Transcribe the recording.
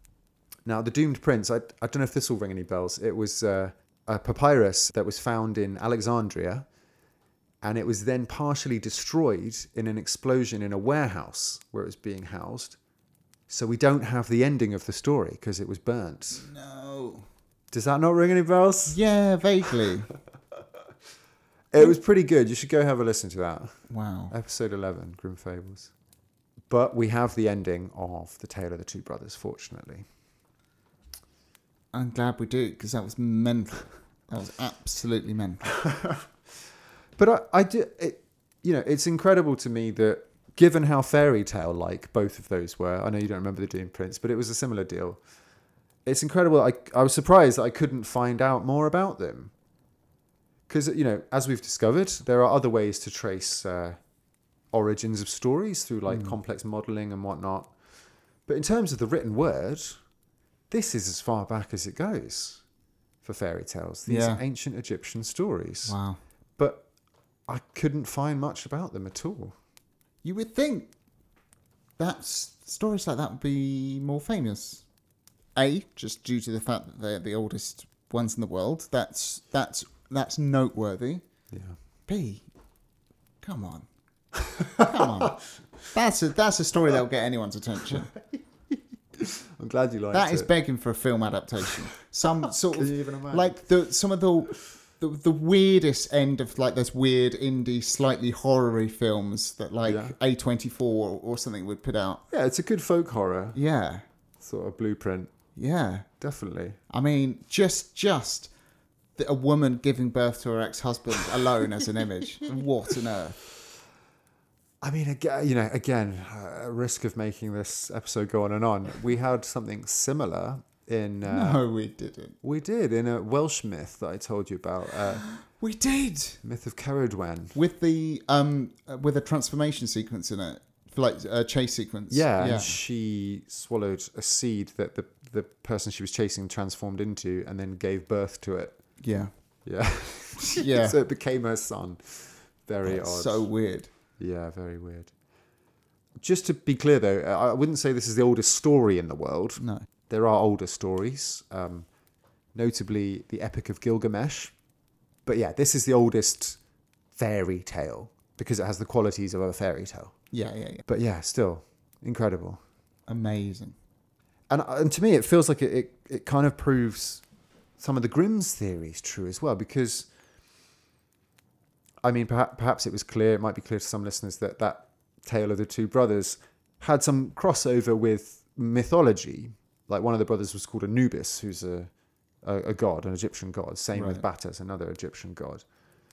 Now, the Doomed Prince, I, I don't know if this will ring any bells. It was uh, a papyrus that was found in Alexandria, and it was then partially destroyed in an explosion in a warehouse where it was being housed. So we don't have the ending of the story because it was burnt. No. Does that not ring any bells? Yeah, vaguely. It was pretty good. You should go have a listen to that. wow. Episode 11, Grim Fables. But we have the ending of The Tale of the Two Brothers, fortunately. I'm glad we do because that was mental. That was absolutely mental. But I, I do, it, you know, it's incredible to me that given how fairy tale like both of those were, I know you don't remember the Doom Prince, but it was a similar deal. It's incredible. I, I was surprised that I couldn't find out more about them. Because, you know, as we've discovered, there are other ways to trace uh, origins of stories through like complex modeling and whatnot. But in terms of the written word, this is as far back as it goes for fairy tales, these Yeah. ancient Egyptian stories Wow. but I couldn't find much about them at all. You would think that s- stories like that would be more famous. A, just due to the fact that they're the oldest ones in the world. That's that's that's noteworthy. Yeah. B, come on, come on. That's a that's a story that'll get anyone's attention. I'm glad you liked That is begging for a film adaptation. Some sort Can of you even imagine? like the some of the the, the weirdest end of like those weird indie, slightly horror films that like Yeah. A24 or, or something would put out. Yeah, it's a good folk horror Yeah, sort of blueprint. yeah. Definitely. I mean, just just the, a woman giving birth to her ex-husband alone as an image. What on earth? I mean, again, you know, again, uh, at risk of making this episode go on and on, we had something similar in. Uh, No, we didn't. We did in a Welsh myth that I told you about, uh, We did myth of Ceridwen. with the um uh, with a transformation sequence in it, for like a chase sequence. Yeah, yeah. and she swallowed a seed that the the person she was chasing transformed into, and then gave birth to it. yeah. Yeah, Yeah. so it became her son. Very odd. So weird. Yeah, very weird. Just to be clear, though, I I wouldn't say this is the oldest story in the world. No. There are older stories, um, notably the Epic of Gilgamesh. But yeah, this is the oldest fairy tale because it has the qualities of a fairy tale. Yeah, yeah, yeah. But yeah, still incredible. Amazing. And, uh, and to me, it feels like it, it, it kind of proves some of the Grimm's theories true as well because. I mean, perhaps, perhaps it was clear, it might be clear to some listeners that that tale of the two brothers had some crossover with mythology. Like one of the brothers was called Anubis, who's a, a, a god, an Egyptian god. Same with Batas, another Egyptian god.